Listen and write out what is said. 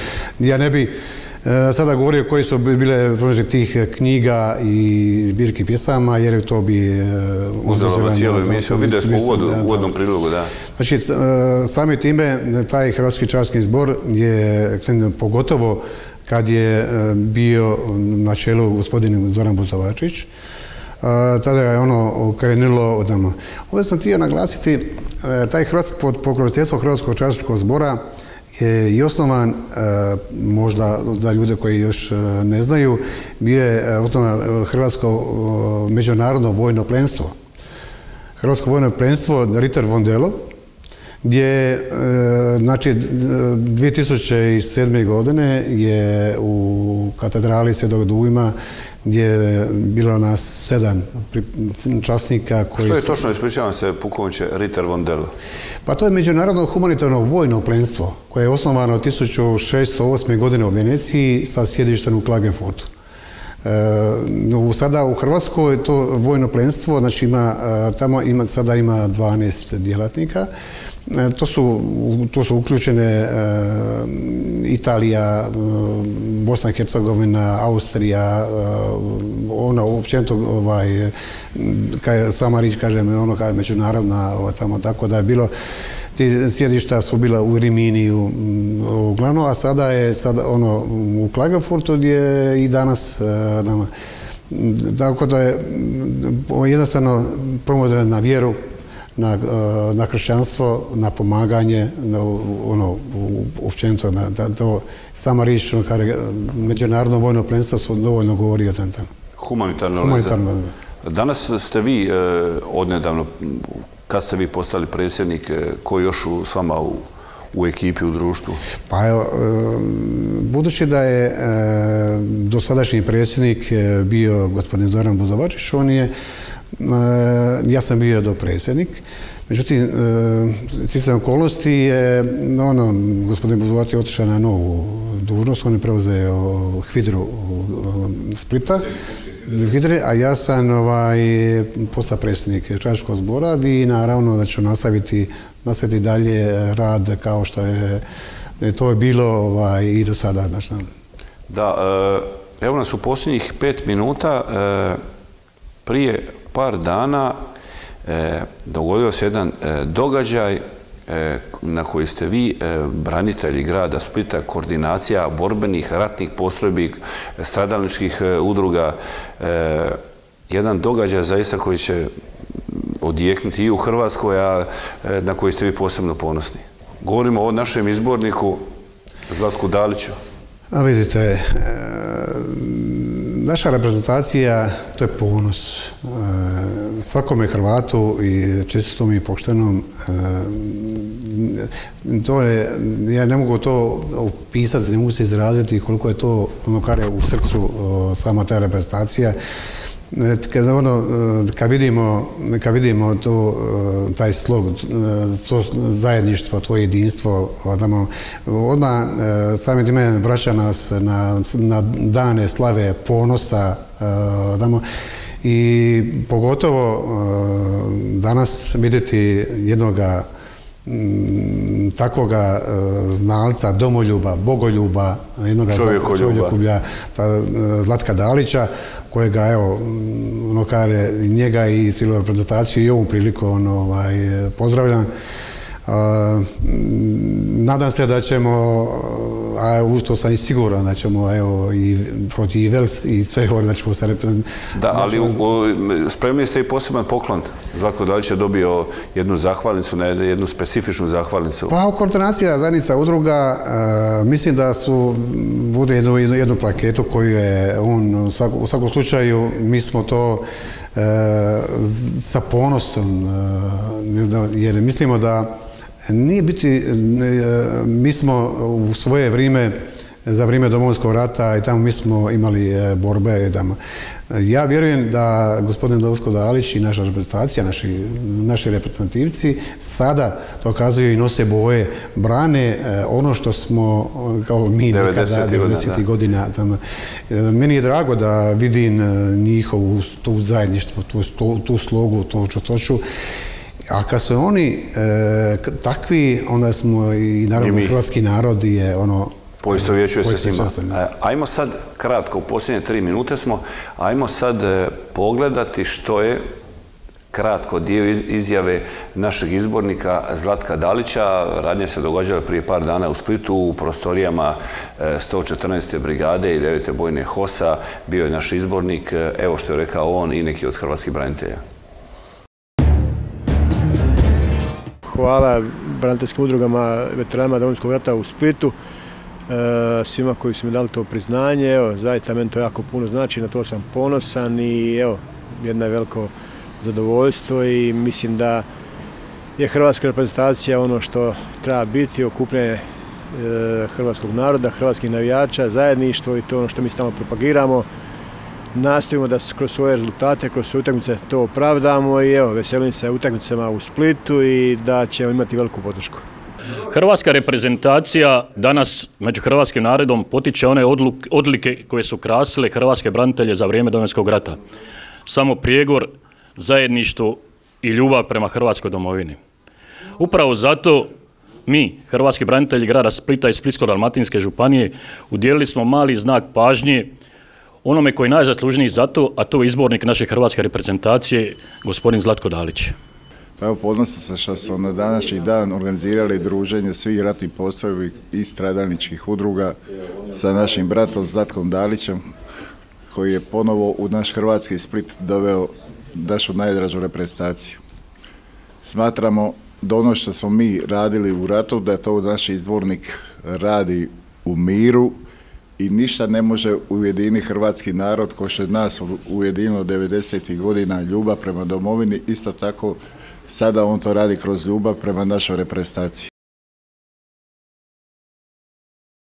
Ja ne bi E, sada govorio koji su bile pronađe tih knjiga i zbirki pjesama, jer to bi... E, Uzelo cijelu emisiju, vidjeli smo u uvodnom prilogu, da. Znači, e, sami time, taj Hrvatski čarski zbor je, pogotovo kad je bio na čelu gospodin Zoran Buzovačić, tada je ono krenulo od nama. Ovdje sam htio naglasiti, taj hrvatski, pod pokroviteljstvo Hrvatskog čarskog zbora i osnovan, e, možda za ljude koji još e, ne znaju, bio je e, osnovan Hrvatsko međunarodno vojno plenstvo. Hrvatsko vojno plenstvo Ritter Vondelo, gdje znači 2007. godine je u katedrali Svetog Dujma gdje je bilo nas sedam časnika koji Što je točno, ispričavam se, pukovniče Ritter von Dell? Pa to je međunarodno humanitarno vojno plenstvo koje je osnovano 1608. godine u Veneciji sa sjedištem u Klagenfurtu. E, sada u Hrvatskoj to vojno plenstvo, znači ima, e, tamo ima, sada ima 12 djelatnika, to su, to su uključene e, Italija, e, Bosna i Hercegovina, Austrija, ono općenito ovaj, kaj, sama rič kažem, ono kao međunarodna tamo, tako da je bilo ti sjedišta su bila u Rimini uglavnom, a sada je sada ono u Klagafurtu gdje i danas nama. Tako da je jednostavno promodan na vjeru, na, e, na kršćanstvo, na pomaganje, na, ono, općenito, na, da to sama riječ, ono, međunarodno vojno plenstvo su dovoljno govori o tem. Humanitarno. Humanitarno. Danas ste vi e, odnedavno, kad ste vi postali predsjednik, e, koji još u, s vama u, u ekipi, u društvu? Pa evo, budući da je dosadašnji predsjednik bio gospodin Zoran Buzovačić, on je ja sam bio do predsjednik, međutim, cijelom okolnosti je, ono, gospodin Buzovati otišao na novu dužnost, on je preuzeo Hvidru Splita, a ja sam ovaj, postao predsjednik Čaškog zbora i naravno da ću nastaviti, nastaviti dalje rad kao što je, to bilo ovaj, i do sada. Znači. Da, evo nas u posljednjih pet minuta, prije par dana e, dogodio se jedan e, događaj e, na koji ste vi, branitelji grada Splita, koordinacija borbenih ratnih postrojbi, stradalničkih udruga, jedan događaj zaista koji će odjeknuti i u Hrvatskoj, a na koji ste vi posebno ponosni. Govorimo o našem izborniku Zlatku Daliću. A vidite, naša reprezentacija, to je ponos. Svakome Hrvatu i čistotom i poštenom e, to je, ja ne mogu to opisati, ne mogu se izraziti koliko je to ono kar je u srcu sama ta reprezentacija. Kad, ono, kad, vidimo, kad vidimo to, taj slog, to zajedništvo, to jedinstvo, odmah, odmah sami time vraća nas na, dane slave, ponosa, odmah, i pogotovo danas vidjeti jednoga takvoga znalca, domoljuba, bogoljuba, jednog čovjekoljuba, ta Zlatka Dalića, kojega, evo, ono kare, njega i cijelu reprezentaciju i ovom priliku ovaj, pozdravljam. Nadam se da ćemo, a uz to sam i siguran da ćemo evo i protiv Vels i sve gore da ćemo se Da, ali spremili ste i poseban poklon. Zlatko Dalić je dobio jednu zahvalnicu, jednu specifičnu zahvalnicu. Pa koordinacija zajednica udruga, mislim da su, bude jednu, jednu plaketu koju je on u svakom slučaju, mi smo to sa ponosom, jer mislimo da nije biti, mi smo u svoje vrijeme, za vrijeme domovinskog rata i tamo mi smo imali e, borbe tamo. Ja vjerujem da gospodin Dolsko Dalić i naša reprezentacija, naši, naši reprezentativci sada dokazuju i nose boje, brane e, ono što smo kao mi nekada 90. godina. Tamo. E, meni je drago da vidim njihovu tu zajedništvo, tu, tu slogu, tu čotoću a kad su oni e, takvi, onda smo i naravno hrvatski narod je ono Poistovjećuje se s njima. E, ajmo sad, kratko, u posljednje tri minute smo, ajmo sad e, pogledati što je kratko dio izjave našeg izbornika Zlatka Dalića. Radnje se događale prije par dana u Splitu u prostorijama 114. brigade i 9. bojne HOSA. Bio je naš izbornik, evo što je rekao on i neki od hrvatskih branitelja. Hvala braniteljskim udrugama veteranima Domovinskog rata u Splitu, e, svima koji su mi dali to priznanje. Evo, zaista meni to jako puno znači, na to sam ponosan i evo, jedno je veliko zadovoljstvo i mislim da je hrvatska reprezentacija ono što treba biti, okupljanje e, hrvatskog naroda, hrvatskih navijača, zajedništvo i to ono što mi stalno propagiramo nastojimo da kroz svoje rezultate, kroz svoje utakmice to opravdamo i evo, veselim se utakmicama u Splitu i da ćemo imati veliku podršku. Hrvatska reprezentacija danas među hrvatskim narodom potiče one odlike koje su krasile hrvatske branitelje za vrijeme Domovinskog rata. Samo prijegor, zajedništvo i ljubav prema hrvatskoj domovini. Upravo zato mi, hrvatski branitelji grada Splita i Splitsko-Dalmatinske županije, udjelili smo mali znak pažnje onome koji je najzaslužniji za to, a to je izbornik naše hrvatske reprezentacije, gospodin Zlatko Dalić. Pa evo, podnosim se što smo na današnji dan organizirali druženje svih ratnih postojevi i stradalničkih udruga sa našim bratom Zlatkom Dalićem, koji je ponovo u naš hrvatski split doveo našu najdražu reprezentaciju. Smatramo da ono što smo mi radili u ratu, da to naš izbornik radi u miru, i ništa ne može ujedini hrvatski narod ko što je nas ujedinilo 90. godina ljubav prema domovini, isto tako sada on to radi kroz ljubav prema našoj reprezentaciji.